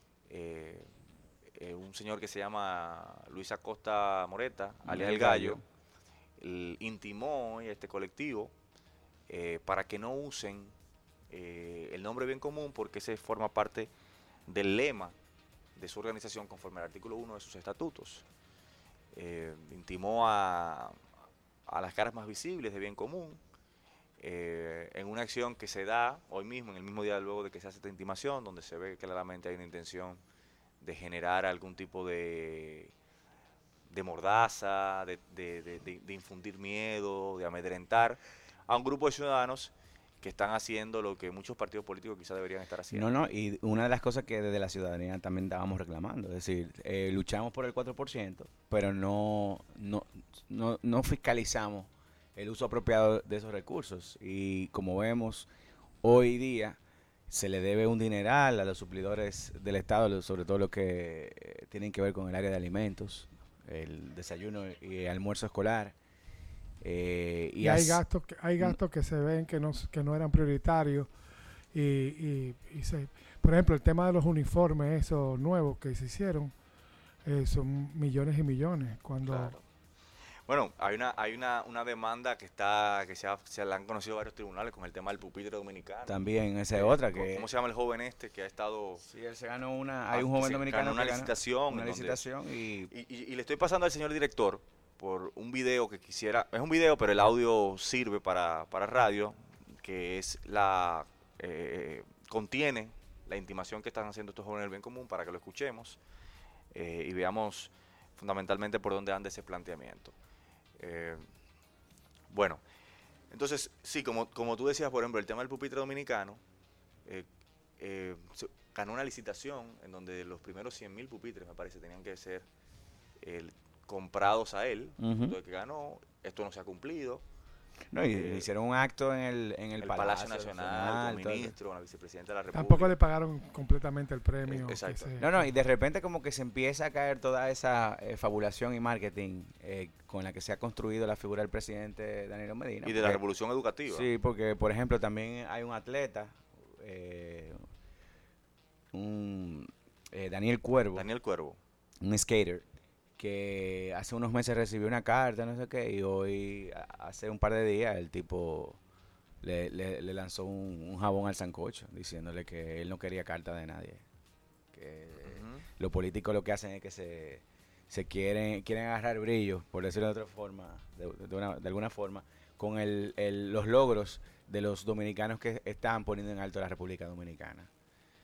eh, eh, un señor que se llama Luis Acosta Moreta, alias El Gallo, intimó hoy a este colectivo eh, para que no usen el nombre bien común porque ese forma parte del lema de su organización conforme al artículo 1 de sus estatutos. Intimó a, a las caras más visibles de bien común eh, en una acción que se da hoy mismo, en el mismo día luego de que se hace esta intimación, donde se ve claramente hay una intención de generar algún tipo de, de mordaza, de- de- de infundir miedo, de amedrentar a un grupo de ciudadanos que están haciendo lo que muchos partidos políticos quizás deberían estar haciendo. No, no, y una de las cosas que desde la ciudadanía también estábamos reclamando, es decir, eh, luchamos por el 4%, pero no, no, no, no fiscalizamos el uso apropiado de esos recursos. Y como vemos, hoy día se le debe un dineral a los suplidores del Estado, sobre todo lo que eh, tienen que ver con el área de alimentos, el desayuno y almuerzo escolar. eh, Y, hay as- gastos que, hay gastos que se ven que no, que no eran prioritarios. Y, y, y se, por ejemplo, el tema de los uniformes, esos nuevos que se hicieron, eh, son millones y millones. Cuando Claro. Bueno, hay una hay una, una demanda que está que se, ha- se la han conocido varios tribunales con el tema del pupitre dominicano. También esa es Eh, otra ¿cómo- que... ¿Cómo se llama el joven este que ha estado Sí, él se ganó una. Ah, Hay un que joven se dominicano ganó una que licitación Una licitación y. Y, y- y le estoy pasando al señor director por un video que quisiera, es un video, pero el audio sirve para, para radio, que es la, eh, contiene la intimación que están haciendo estos jóvenes del bien común para que lo escuchemos eh, y veamos fundamentalmente por dónde anda ese planteamiento. Eh, bueno, entonces, sí, como, como tú decías, por ejemplo, el tema del pupitre dominicano, eh, eh, ganó una licitación en donde los primeros 100.000 pupitres, me parece, tenían que ser el- comprados a él, de que ganó, esto no se ha cumplido, No, y eh, hicieron un acto en el, en el, el, Palacio, Nacional, Nacional, con ministro, con la vicepresidenta de la República. tampoco le pagaron completamente el premio. exacto. se- No, no, y de repente como que se empieza a caer toda esa eh, fabulación y marketing eh, con la que se ha construido la figura del presidente Danilo Medina. y de la revolución educativa. Sí, porque por ejemplo también hay un atleta, eh, un eh, Daniel Cuervo, Daniel Cuervo. un skater, que hace unos meses recibió una carta, no sé qué, y hoy, hace un par de días, el tipo le, le- le lanzó un, un jabón al sancocho, diciéndole que él no quería carta de nadie. Que Ujú. los políticos lo que hacen es que se, se quieren, quieren agarrar brillo, por decirlo de otra forma, de, de una- de alguna forma, con el, el- los logros de los dominicanos que están poniendo en alto la República Dominicana.